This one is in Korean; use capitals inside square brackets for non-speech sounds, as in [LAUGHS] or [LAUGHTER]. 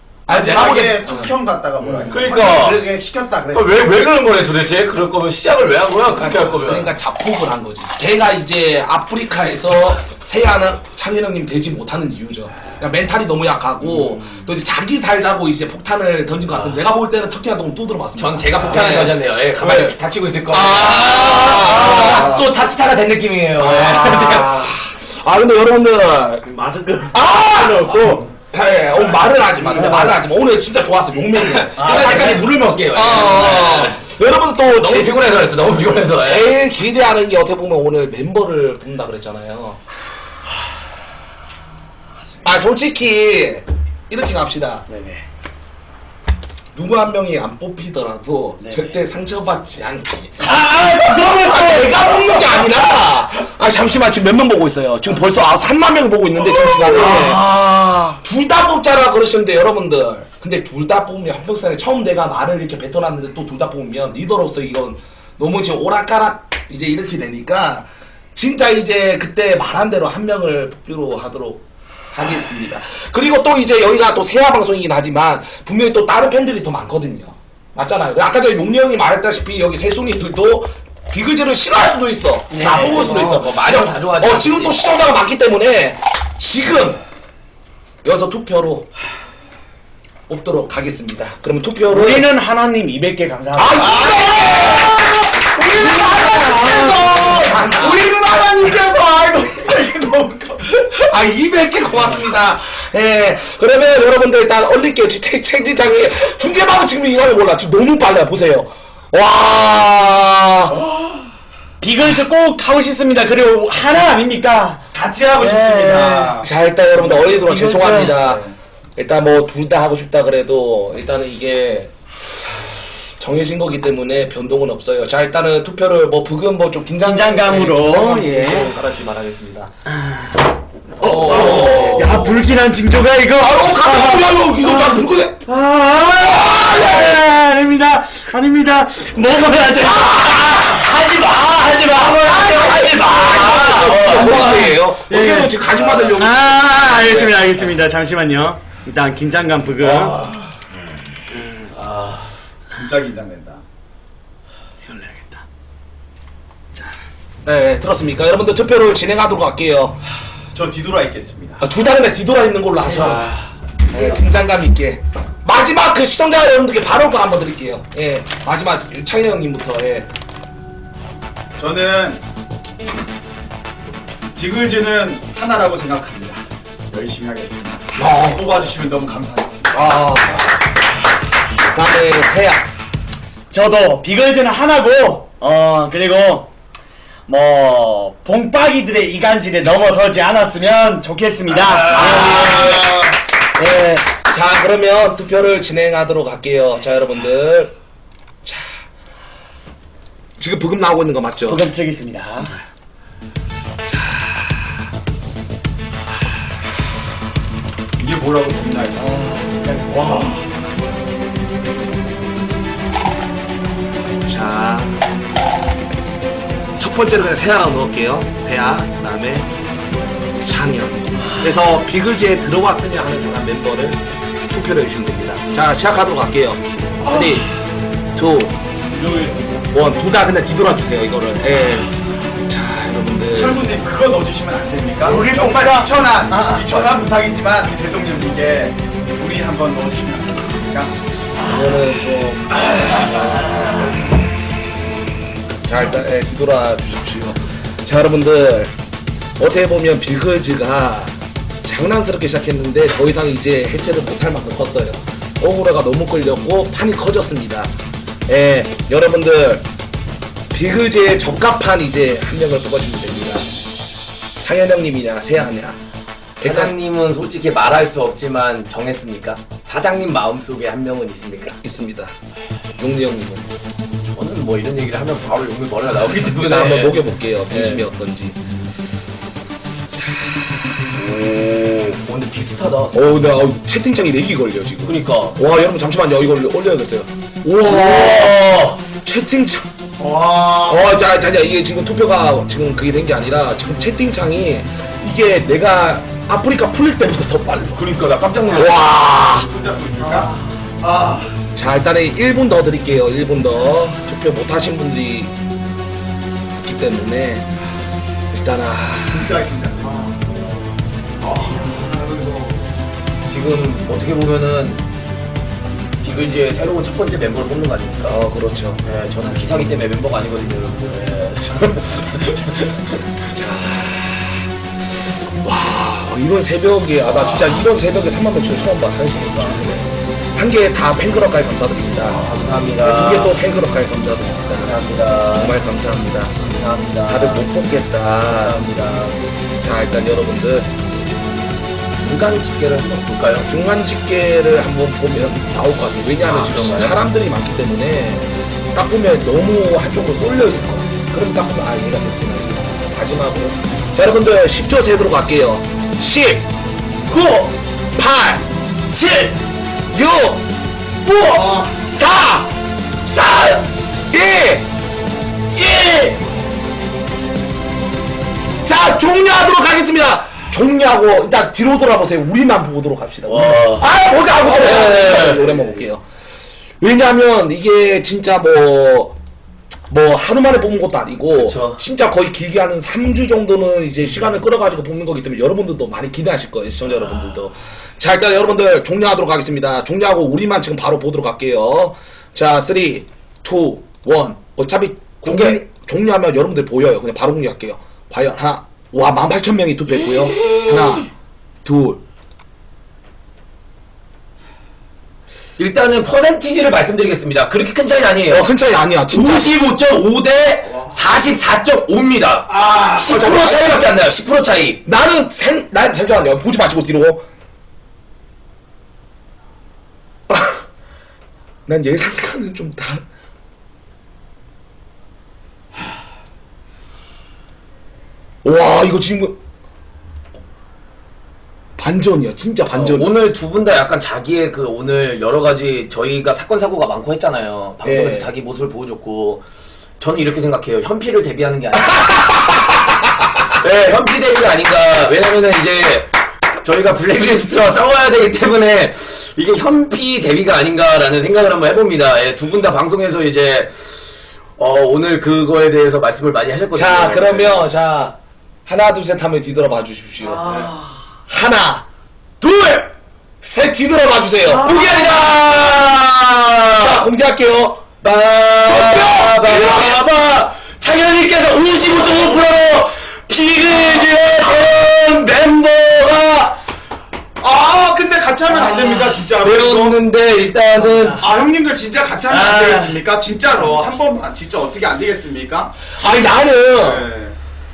아, 아니, 응. 툭형 갔다가 뭐라. 음. 그러니까. 그렇게 시켰다 그래. 왜 왜 그런 거래 도대체? 그럴 거면 시작을 왜 한 거야? 그렇게 할 거면. 그러니까 자폭을 한 거지. 걔가 이제 아프리카에서 세아나 창현형님 되지 못하는 이유죠. 그러니까 멘탈이 너무 약하고 음. 또 이제 자기 살자고 이제 폭탄을 던진 것 같은데 내가 볼 때는 터키 한동 또 들어봤습니다. 전 제가 폭탄을 네. 던졌네요. 예, 가만히 네. 닥치고 있을 거예요. 아. 또 다스타가 된 느낌이에요. 아, [LAUGHS] 아 근데 여러분들 마스크. 아! 없고. 네, 어, 말을 하지 마. 근데 말을 하지 마. 오늘 진짜 좋았어. 용맹이야. 아, 일단 잠깐 물을 먹게요. 어, 어. 여러분들 또 너무 제- 피곤해서 그랬어. 너무 피곤해서. 예. 제일 기대하는 게 어떻게 보면 오늘 멤버를 뽑는다 그랬잖아요. 아 솔직히 이렇게 갑시다. 네네. 누구 한 명이 안 뽑히더라도 네. 절대 상처받지 않기. 아, 아, 그거는 아, 내가 뽑는 게 아니라. 아 잠시만 지금 몇 명 보고 있어요. 지금 벌써 아 3만 명 보고 있는데 지금 시간에. 아. 둘다 뽑자라 그러시는데 여러분들 근데 둘 다 뽑으면 한평생에 처음 내가 말을 이렇게 뱉어놨는데 또 둘 다 뽑으면 리더로서 이건 너무 지금 오락가락 이제 이렇게 되니까 진짜 이제 그때 말한 대로 한 명을 뽑기로 하도록 하겠습니다 그리고 또 이제 여기가 또 세화 방송이긴 하지만 분명히 또 다른 팬들이 더 많거든요 맞잖아요 아까 전에 용리 형이 말했다시피 여기 세순이들도 비글즈를 싫어할 수도 있어 네. 다 뽑을 수도 있어 뭐 마냥 다 좋아하지 어, 지금 또 않지. 시청자가 많기 때문에 지금 여기서 투표로 뽑도록 하겠습니다. 그러면 투표를 우리는 하나님 200개 아, 감사합니다. 우리는 하나님께서 우리는 하나님께서 아이고 이게 너무 커. 아 200개 고맙습니다. 예 그러면 여러분들 일단 책- 책지장에 중계방은 지금 이상을 몰라. 지금 너무 빨라요. 보세요. 와. 비글즈 꼭 하고 싶습니다. 그리고 하나 아닙니까? 같이 하고 네. 싶습니다. 자 일단 여러분들 이거죠. 죄송합니다. 일단 뭐 둘 다 하고 싶다 그래도 일단은 이게 정해진 거기 때문에 변동은 없어요. 자 일단은 투표를 뭐 부금 뭐 좀 긴장 긴장감으로, 예. 깔아주시 바라겠습니다. 어, 어. 야, 불길한 징조가 이거. 아유 가자 야 이거 이거 잘 누구네? 아, 야, 야, 아닙니다. 아닙니다. 먹어야죠. 하지 마, 하지 마. 하지 마. 뭐예요? 예. 어깨로 지금 가지 받으려고. 아, 알겠습니다, 알겠습니다. 잠시만요. 일단 긴장감 부금. 아, 진짜 긴장된다. 이걸 내야겠다. 네, 들었습니까? 여러분들 투표를 진행하도록 할게요. 저 뒤돌아 있겠습니다. 아, 두 달에 뒤돌아 있는 걸로 하죠. 네, 긴장감 있게. 마지막 그 시청자 여러분들께 바로 그 한번 드릴게요. 예, 마지막 창희 형님부터. 예. 저는 디글즈는 하나라고 생각합니다. 열심히 하겠습니다. 어. 뽑아주시면 너무 감사하겠습니다. 아. 그다음에 태야. 저도 비글즈는 하나고, 어, 그리고, 뭐, 봉빠기들의 이간질에 넘어서지 않았으면 좋겠습니다. 아. 예. 예. 자, 그러면 투표를 진행하도록 할게요. 자, 여러분들. 자. 지금 부금 나오고 있는 거 맞죠? 부금 드리겠습니다. 이게 뭐라고 겁나요? 와. 자. 첫 번째로 그냥 세아라고 넣을게요. 세아, 그 다음에 창현. 그래서 비글즈에 들어왔으냐 하는 사람 멤버를 투표를 해주시면 됩니다. 자, 시작하도록 할게요. 3, 2, 1. 둘 다 그냥 뒤돌아주세요, 이거를. 예. 자, 여러분들. 철구님 그거 넣어주시면 안 됩니까? 여기 정말 뭔가- 미천한 아, 아. 부탁이지만 우리 대통령님께 둘이 한번 넣어주시면 안 됩니까? 이거는 좀. 자, 일단, 예, 뒤돌아 주십시오. 자, 여러분들. 어떻게 보면 빌글즈가 장난스럽게 시작했는데 더 이상 이제 해체를 못할 만큼 컸어요. 오그라가 너무 끌렸고 판이 커졌습니다. 예, 여러분들. 비글즈에 적합한 이제 한 명을 뽑아주면 됩니다. 창현 형님이냐, 세아냐. 회장님은 솔직히 말할 수 없지만 정했습니까? 사장님 마음속에 한 명은 있습니까? 있습니다. 용리 형님은. 저는 뭐 이런 얘기를 하면 바로 용물 머리가 나오기 때문에 두분 한번 녹여볼게요. 네. 민심이 어떤지. 오, 근데 비슷하다. 어, 근데 어, 채팅창이 렉이 걸려 지금. 그러니까. 와, 여러분 잠시만요. 이걸 올려야겠어요. 우와, 채팅창. 와. 어, 자, 자, 자, 이게 지금 투표가 지금 그게 된 게 아니라 지금 채팅창이 이게 내가 아프리카 풀릴 때보다 더 빨라. 그러니까 나 깜짝 놀랐어. 와. 손잡고 있을까? 아. 자, 일단은 1분 더 드릴게요. 1분 더. 투표 못 하신 분들이 있기 때문에 일단 아. 진짜 긴장돼. 지금 어떻게 보면은 디글즈의 새로운 첫 번째 멤버를 뽑는 거 아닙니까? 어, 그렇죠. 네, 저는 기사기 때문에 멤버가 아니거든요, 여러분들. 네. [LAUGHS] 와 이런 새벽에 아 나 진짜 이런 새벽에 3만 명 처음 봐 한시니까 한개 다 팬클럽까지 감사드립니다 감사합니다. 두개또 팬클럽까지 감사드립니다 감사합니다. 정말 감사합니다 감사합니다. 다들 못 뽑겠다 감사합니다. 자 일단 여러분들 중간 집계를 한번 볼까요? 중간 집계를 한번 보면 나올 것 같아요 왜냐하면 아, 지금 그런가요? 사람들이 많기 때문에 딱 보면 너무 한쪽으로 쏠려 있을 것 같아요 그럼 딱 보면 아 얘가 됐구나 마지막으로 자 여러분들 10초 세도록 할게요 10 9 8 7 6 5 4 3 2 1 자, 종료하도록 하겠습니다. 종료하고 일단 뒤로 돌아보세요. 우리만 보도록 합시다. 와. 아, 보자, 보자. 네. 노래만 볼게요. 왜냐하면 이게 진짜 뭐, 뭐 하루 만에 뽑는 것도 아니고 그쵸. 진짜 거의 길게 하는 3주 정도는 이제 시간을 끌어가지고 뽑는 거기 때문에 여러분들도 많이 기대하실 거예요 시청자 여러분들도. 자 일단 여러분들 종료하도록 하겠습니다. 종료하고 우리만 지금 바로 보도록 할게요. 자 3, 2, 1 어차피 공개. 종료, 종료하면 여러분들 보여요. 그냥 바로 공개할게요. 과연 하나. 와 18,000명이 투표했고요. [LAUGHS] 하나 둘 일단은 퍼센티지를 말씀드리겠습니다. 그렇게 큰 차이 아니에요. 어, 큰 차이 아니야 진짜 55.5 대 44.5입니다. 아. 10% 차이밖에 안 나요. 10% 차이. 나는 생, 난 잠시만요. 보지 마시고 뒤로. [LAUGHS] 난 예상과는 좀 다. 와, 이거 지금. 반전이야, 진짜 반전. 어, 오늘 두 분 다 약간 자기의 그 오늘 여러 가지 저희가 사건 사고가 많고 했잖아요. 방송에서 예. 자기 모습을 보여줬고 저는 이렇게 생각해요. 현피를 대비하는 게 아니라. [LAUGHS] 네, 현피 대비가 아닌가. 왜냐면은 이제 저희가 블랙리스트와 싸워야 되기 때문에 이게 현피 대비가 아닌가라는 생각을 한번 해봅니다. 예, 두분 다 방송에서 이제 어, 오늘 그거에 대해서 말씀을 많이 하셨거든요. 자, 그러면, 자, 하나, 둘, 셋 하면 뒤돌아봐 주십시오. 아. 하나, 둘, 셋 뒤돌아 봐 주세요. 아. 공개합니다! 자, 공개할게요. 빠바바바 창현님께서 55.5%로 비글즈의 전 멤버가 아 근데 같이 하면 안 됩니까 진짜로? 되었는데 일단은 아 형님들 진짜 같이 하면 아. 안 되겠습니까? 진짜로 한 번만 진짜 어떻게 안 되겠습니까? 아니, 나는, 네.